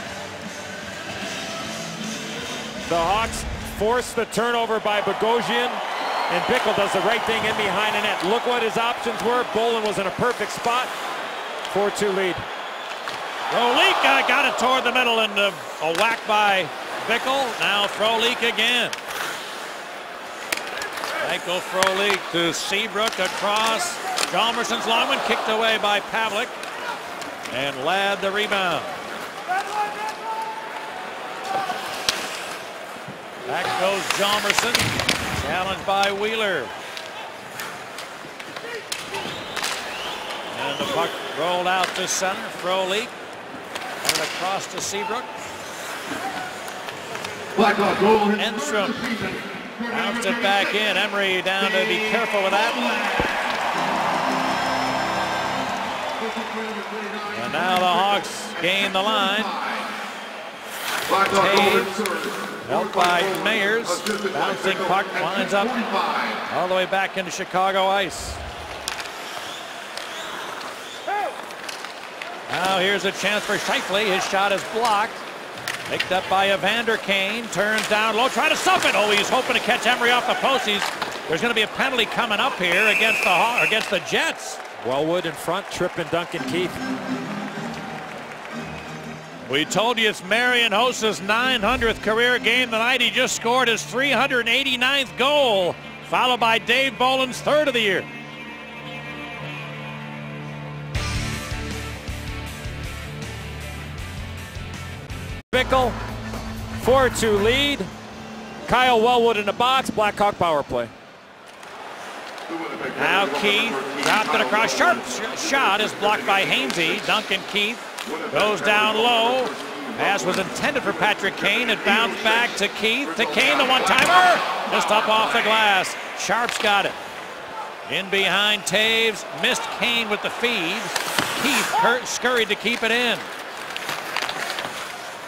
The Hawks force the turnover by Bogosian, and Bickell does the right thing in behind the net. Look what his options were. Bolland was in a perfect spot. 4-2 lead. Frolik uh, got it toward the middle and uh, a whack by Bickell. Now Frolik again. Michael Frolik to Seabrook across. Hjalmarsson's long one kicked away by Pavelec. And Ladd the rebound. Back goes Hjalmarsson. Challenged by Wheeler. And the puck rolled out to center. Frolik. And across to Seabrook. Blackhawk goal Enstrom. Bounced it back in. Emery down to be careful with that. And now the Hawks gain the line. Toews. Helped by Mayers. Bouncing puck winds up all the way back into Chicago ice. Now here's a chance for Scheifele. His shot is blocked. Picked up by Evander Kane. Turns down low, trying to stuff it. Oh, he's hoping to catch Emery off the post. He's, there's going to be a penalty coming up here against the against the Jets. Wellwood in front, tripping Duncan Keith. We told you it's Marian Hossa's 900th career game tonight. He just scored his 389th goal, followed by Dave Bolland's third of the year. Bickell, 4-2 lead. Kyle Wellwood in the box, Blackhawk power play. Now Keith dropped it across. Sharp shot is blocked by Hainsey. Duncan Keith goes down low. Pass was intended for Patrick Kane. It bounced back to Keith. To Kane, the one-timer. Just up off the glass. Sharp's got it. In behind Toews. Missed Kane with the feed. Keith cur- scurried to keep it in.